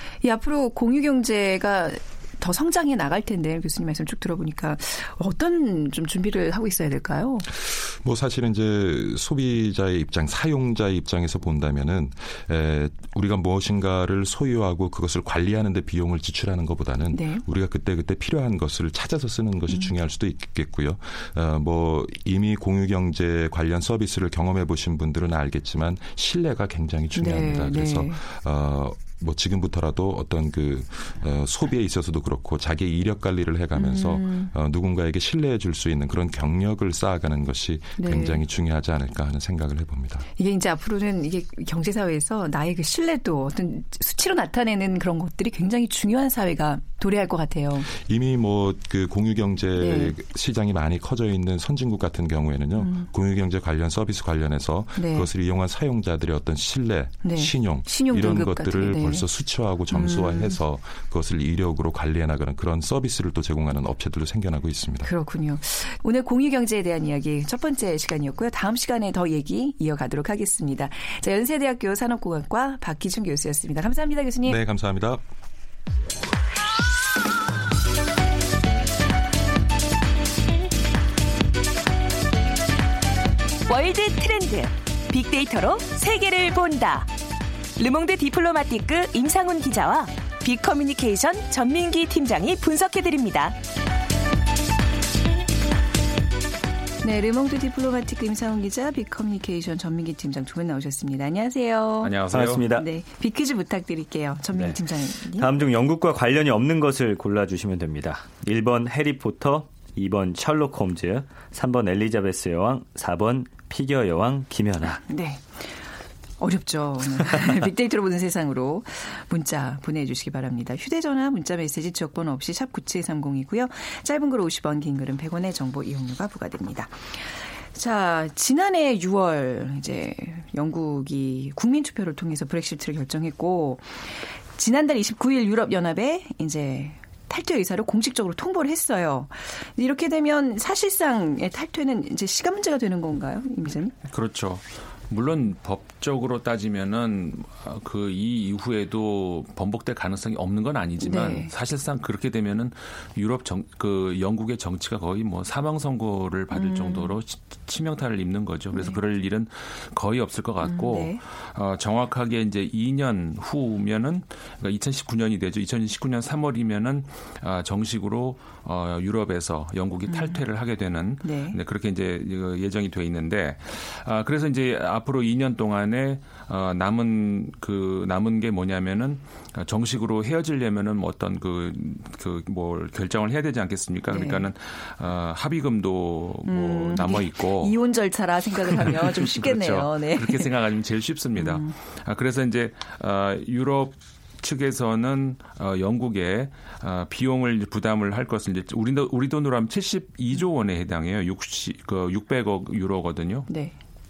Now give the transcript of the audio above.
이 앞으로 공유 경제가 더 성장해 나갈 텐데 교수님 말씀 쭉 들어보니까 어떤 좀 준비를 하고 있어야 될까요? 뭐 사실은 이제 소비자의 입장, 사용자의 입장에서 본다면은 에, 우리가 무엇인가를 소유하고 그것을 관리하는 데 비용을 지출하는 것보다는 네. 우리가 그때 그때 필요한 것을 찾아서 쓰는 것이 음. 중요할 수도 있겠고요. 어, 뭐 이미 공유 경제 관련 서비스를 경험해 보신 분들은 알겠지만 신뢰가 굉장히 중요합니다. 네, 그래서 네. 어, 뭐 지금부터라도 어떤 그 어, 소비에 있어서도 그렇고 자기 이력 관리를 해가면서 음. 어, 누군가에게 신뢰해 줄 수 있는 그런 경력을 쌓아가는 것이 네. 굉장히 중요하지 않을까 하는 생각을 해봅니다. 이게 이제 앞으로는 이게 경제 사회에서 나의 그 신뢰도 어떤 수치로 나타내는 그런 것들이 굉장히 중요한 사회가 도래할 것 같아요. 이미 뭐 그 공유 경제 네. 시장이 많이 커져 있는 선진국 같은 경우에는요, 음. 공유 경제 관련 서비스 관련해서 네. 그것을 이용한 사용자들의 어떤 신뢰, 네. 신용, 신용 이런 것들을. 벌써 수치화하고 점수화해서 그것을 이력으로 관리해 나가는 그런 서비스를 또 제공하는 업체들도 생겨나고 있습니다. 그렇군요. 오늘 공유 경제에 대한 이야기 첫 번째 시간이었고요. 다음 시간에 더 얘기 이어가도록 하겠습니다. 자, 연세대학교 산업공학과 박희준 교수였습니다. 감사합니다, 교수님. 네, 감사합니다. 월드 트렌드 빅데이터로 세계를 본다. 르몽드 디플로마티크 임상훈 기자와 빅커뮤니케이션 전민기 팀장이 분석해 드립니다. 네, 르몽드 디플로마티크 임상훈 기자, 빅커뮤니케이션 전민기 팀장 두 분 나오셨습니다. 안녕하세요. 안녕하세요. 반갑습니다. 네, 빅퀴즈 부탁드릴게요. 전민기 네. 팀장님. 다음 중 영국과 관련이 없는 것을 골라주시면 됩니다. 1번 해리포터, 2번 셜록 홈즈, 3번 엘리자베스 여왕, 4번 피겨 여왕 김연아. 네. 어렵죠. 빅데이터로 보는 세상으로 문자 보내주시기 바랍니다. 휴대전화, 문자 메시지 지역번호 없이 샵 9730이고요. 짧은 글 50원, 긴 글은 100원의 정보 이용료가 부과됩니다. 자, 지난해 6월 이제 영국이 국민 투표를 통해서 브렉시트를 결정했고 지난달 29일 유럽 연합에 이제 탈퇴 의사를 공식적으로 통보를 했어요. 이렇게 되면 사실상의 탈퇴는 이제 시간 문제가 되는 건가요, 임 기자님? 그렇죠. 물론 법적으로 따지면은 그 이 이후에도 번복될 가능성이 없는 건 아니지만 네. 사실상 그렇게 되면은 유럽 정 그 영국의 정치가 거의 뭐 사망 선고를 받을 음. 정도로 치- 치명타를 입는 거죠. 그래서 그럴 일은 거의 없을 것 같고 음, 네. 어, 정확하게 이제 2년 후면은 그러니까 2019년이 되죠. 2019년 3월이면은 아, 정식으로 어, 유럽에서 영국이 탈퇴를 하게 되는 네. 네, 그렇게 이제 예정이 돼 있는데 아 그래서 이제 앞으로 2년 동안에 어 남은 그 남은 게 뭐냐면은 정식으로 헤어지려면은 뭐 어떤 그 그 뭘 결정을 해야 되지 않겠습니까? 네. 그러니까는 어 합의금도 뭐 음, 남아 있고 이혼 절차라 생각을 하면 좀 쉽겠네요. 그렇죠. 네. 그렇게 생각하면 제일 쉽습니다. 아, 그래서 이제 어, 유럽 측에서는 어, 영국에 어, 비용을 부담을 할 것을 이제 우리 돈 우리 돈으로 하면 72조 원에 해당해요. 60, 그 600억 유로거든요. 네.